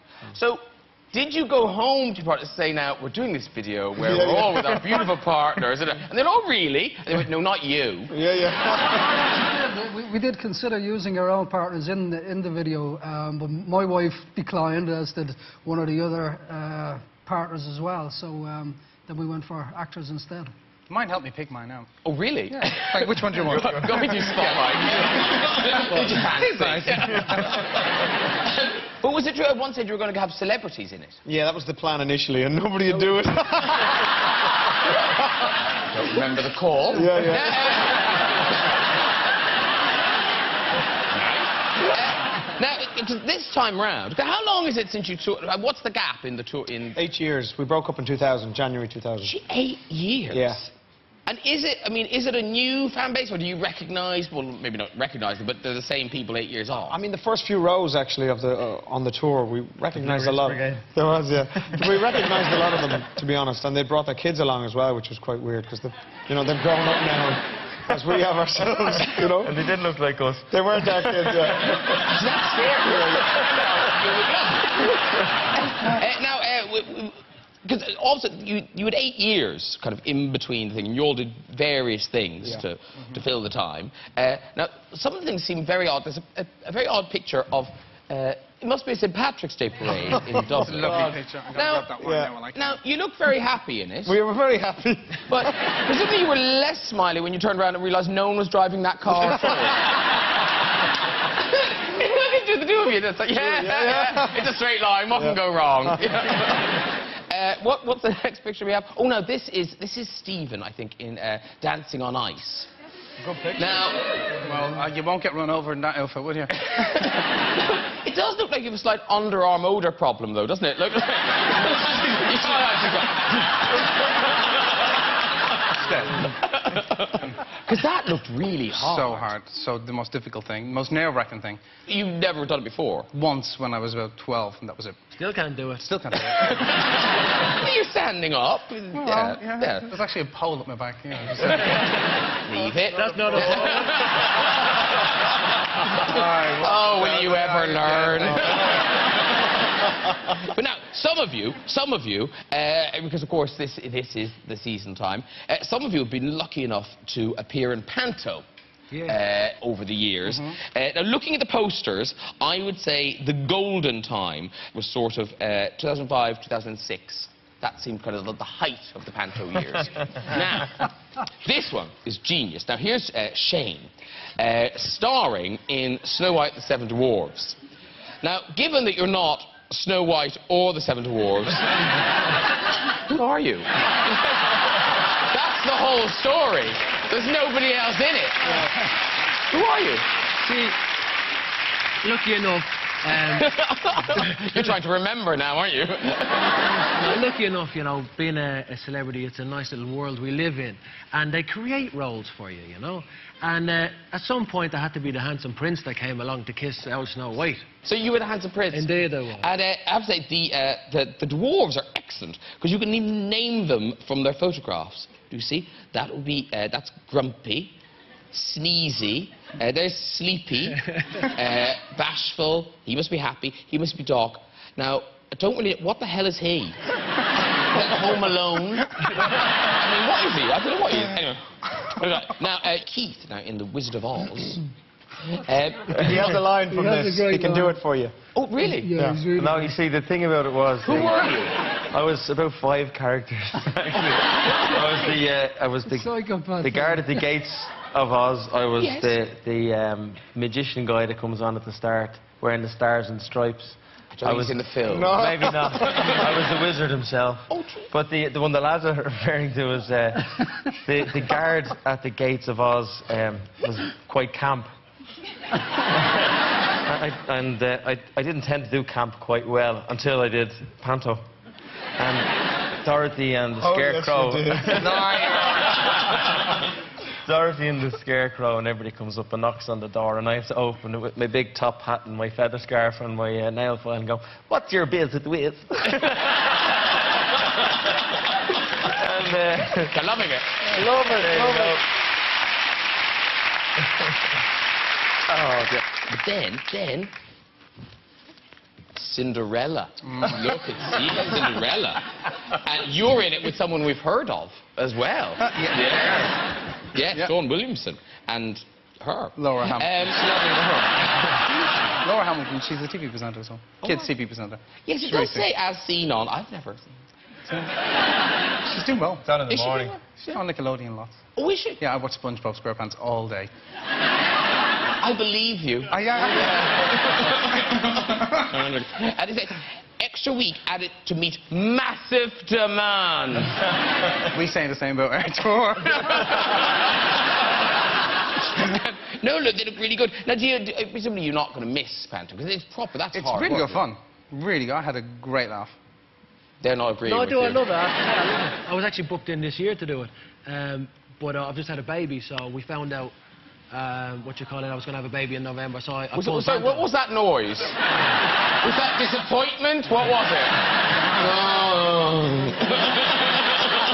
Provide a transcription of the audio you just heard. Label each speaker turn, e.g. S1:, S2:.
S1: So, did you go home to your partners and say, now, we're doing this video where
S2: Yeah,
S1: we're
S2: yeah.
S1: all with our beautiful partners, and, and they're all really? And they went, no, not you.
S2: Yeah, yeah.
S3: We, we did consider using our own partners in the, in the video, um, but my wife declined, as did one of the other uh, partners as well. So um, then we went for actors instead.
S4: Mind help me pick mine now.
S1: Oh, really?
S4: Like, which one do you want?
S1: Go, go with your spotlight. Did but was it true at one stage you were going to have celebrities in it?
S2: Yeah, that was the plan initially, and nobody would do it.
S1: Don't remember the call.
S2: Yeah, yeah.
S1: Now, it- it- this time round, how long is it since you toured? uh, What's the gap in the tour? In
S2: Eight years. We broke up in 2000, January 2000.
S1: Gee, eight years.
S2: Yeah.
S1: And is it? I mean, is it a new fan base, or do you recognise? Well, maybe not recognise them, but they're the same people eight years on.
S2: I mean, the first few rows actually of the uh, on the tour, we recognised a lot.
S4: Brigade.
S2: There was, yeah. we recognised a lot of them, to be honest, and they brought their kids along as well, which was quite weird because you know they've grown up now as we have ourselves. You know,
S4: And they didn't look like us.
S2: they weren't our kids. Yeah.
S1: uh, now, because also you you had eight years kind of in between the thing, and you all did various things
S2: Yeah.
S1: to to fill the time. Uh, now, some of the things seem very odd. There's a, a, a very odd picture of. Uh, it must be a St Patrick's Day parade in Dublin.
S4: Lovely picture. I'm
S1: Now-
S4: that one
S2: Yeah.
S4: now. I like
S1: Now, you look very happy in it,
S2: We were very happy.
S1: but presumably you were less smiley when you turned around and realised no one was driving that car forward. Look at you, the two of you. It's like, yeah,
S2: Yeah, yeah.
S1: it's a straight line. What can go wrong? uh, what, what's the next picture we have? Oh no, this is this is Stephen, I think, in uh, Dancing on Ice.
S4: Good picture.
S1: Now,
S4: Well, uh, you won't get run over in that outfit, will you?
S1: It does look like you have a slight underarm odor problem, though, doesn't it? Look. You should-
S4: instead.
S1: Because that looked really hard.
S4: So hard. So the most difficult thing, most nerve-wracking thing.
S1: You've never done it before.
S4: Once when I was about 12, and that was it.
S5: Still can't do it.
S4: Still can't do it.
S1: You're standing up. yeah, yeah.
S4: There's actually a pole up my back. You know,
S1: Leave it.
S5: That's not a
S1: Oh, will you ever learn? but now, some of you, some of you, uh, because of course this, this is the season time, uh, some of you have been lucky enough to appear in Panto. Uh, over the years. Uh, now, looking at the posters, I would say the golden time was sort of uh, 2005, 2006. That seemed kind of the, the height of the Panto years. now, this one is genius. Now, here's uh, Shane, uh, starring in Snow White and the Seven Dwarfs. Now, given that you're not Snow White or the Seven Dwarfs, who are you? That's the whole story. There's nobody else in it. Who are you?
S5: See, lucky enough, um,
S1: You're trying to remember now, aren't you?
S5: Well, lucky enough, you know, being a, a celebrity, it's a nice little world we live in. And they create roles for you, you know. And uh, at some point, there had to be the handsome prince that came along to kiss old Snow White.
S1: So you were the handsome prince.
S5: Indeed I was.
S1: And uh, I have to say, the, uh, the, the dwarves are excellent because you can even name them from their photographs. Do you see? That would be, uh, that's Grumpy, Sneezy, uh, there's Sleepy, uh, Bashful, he must be happy, he must be Doc. Now, I don't really, what the hell is he? Home Alone? I mean, what is he? I don't know what he is. Anyway. Anyway, Now, uh, Keith, now in The Wizard of Oz. Uh,
S2: He has a line from
S3: has a
S2: this. He can do it for you.
S1: oh, really?
S3: Yeah, he's really
S6: No, you see, the thing about it was...
S1: Who were you?
S6: I was about five characters, actually. I was the, uh, I was the,
S3: Psychopath.
S6: the guard at the gates of Oz. I was
S1: Yes.
S6: the, the um, magician guy that comes on at the start, wearing the stars and stripes.
S1: I was in the film.
S2: No.
S6: Maybe not. I was the wizard himself.
S1: Oh.
S6: But the, the one the lads are referring to is uh, the, the guard at the gates of Oz um, was quite camp. I, and uh, I, I didn't tend to do camp quite well until I did Panto. And Dorothy and the
S2: Oh, yes,
S6: Scarecrow.
S2: you did.
S6: Dorothy and the Scarecrow, and everybody comes up and knocks on the door, and I have to open it with my big top hat and my feather scarf and my uh, nail file and go, What's your biz with? And, uh,
S1: They're loving it.
S6: love it, love it.
S1: Oh, dear. But then, then, Cinderella. Look, at see, Cinderella. And you're in it with someone we've heard of as well.
S4: yeah.
S1: Yeah. Yeah,
S4: Yeah.
S1: Dawn Williamson. And her.
S4: Laura Ham-
S1: Um,
S4: Laura Hamilton, she's a TV presenter as well. Kids TV presenter.
S1: yes, it
S4: She's
S1: does
S4: really
S1: say as seen on. I've never seen
S4: She's doing well.
S2: Down in the
S1: Is she
S2: morning.
S1: doing
S4: She's on Nickelodeon lots.
S1: Oh, is she?
S4: Yeah, I watch SpongeBob SquarePants all day.
S1: I believe you.
S4: Yeah, yeah.
S1: and it's like, extra week added to meet massive demand.
S4: we saying the same about our tour.
S1: no, look, they look really good. Now, do you, do, uh, presumably you're not going to miss Panto, because it's proper, that's
S4: it's
S1: hard
S4: really good fun. Really. I had a great laugh.
S1: They're not agreeing
S5: No, I
S1: with
S5: do. I
S1: you.
S5: love it. I, I love it. I was actually booked in this year to do it, um, but uh, I've just had a baby, so we found out um, what you call it. I was going to have a baby in November, so I. I
S1: Was,
S5: pulled
S1: sorry, what was that noise? was that disappointment? What was it? Oh.